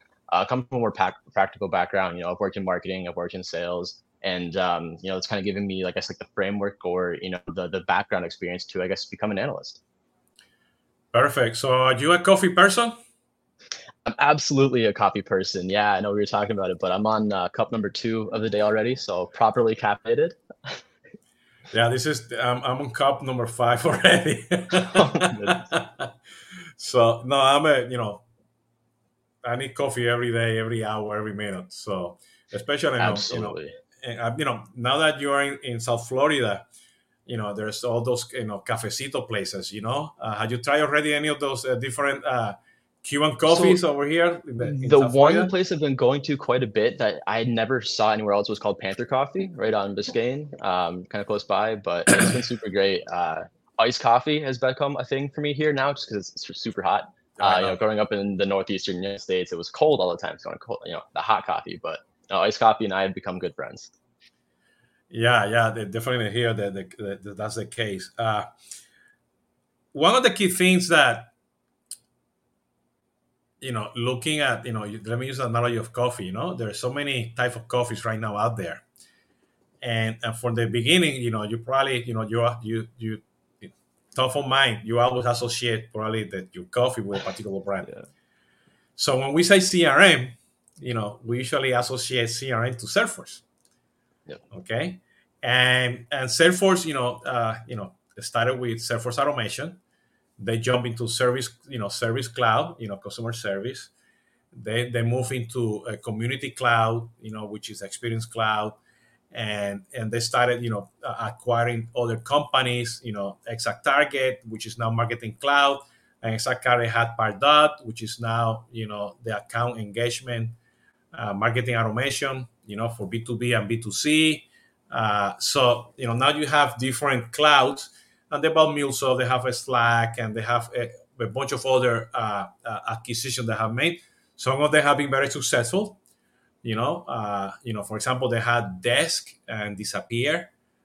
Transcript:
uh, come from a more pac- practical background. You know, I've worked in marketing, I've worked in sales, and um, you know, it's kind of given me, like I guess, like the framework or you know, the the background experience to, I guess, become an analyst. Perfect. So, are you a coffee person? I'm absolutely a coffee person. Yeah, I know we were talking about it, but I'm on uh, cup number two of the day already, so properly caffeinated. yeah, this is I'm, I'm on cup number five already. oh, so no, I'm a you know I need coffee every day, every hour, every minute. So especially absolutely, you know, you know now that you are in, in South Florida, you know there's all those you know cafecito places. You know, uh, have you tried already any of those uh, different uh, Cuban coffees so over here? In the, in the one place I've been going to quite a bit that I never saw anywhere else was called Panther Coffee, right on Biscayne, um, kind of close by. But it's been super great. Uh, iced coffee has become a thing for me here now, just because it's super hot. Uh, you know, growing up in the northeastern United States, it was cold all the time. So, cold, you know, the hot coffee, but know, iced coffee and I have become good friends. Yeah, yeah, definitely here that, that, that that's the case. Uh, one of the key things that you know, looking at you know, let me use the analogy of coffee. You know, there are so many type of coffees right now out there, and and from the beginning, you know, you probably you know you you you top of mind, you always associate probably that your coffee with a particular brand. Yeah. So when we say CRM, you know, we usually associate CRM to Salesforce. Yeah. Okay. And and Salesforce, you know, uh, you know, started with Salesforce automation. They jump into service, you know, service cloud, you know, customer service. They they move into a community cloud, you know, which is experience cloud and and they started you know acquiring other companies you know ExactTarget which is now marketing cloud and exact target had pardot which is now you know the account engagement uh, marketing automation you know for b2b and b2c uh, so you know now you have different clouds and they bought MuleSoft they have a slack and they have a, a bunch of other uh, uh acquisitions they have made. Some of them have been very successful you know, uh, you know, for example, they had Desk and disappear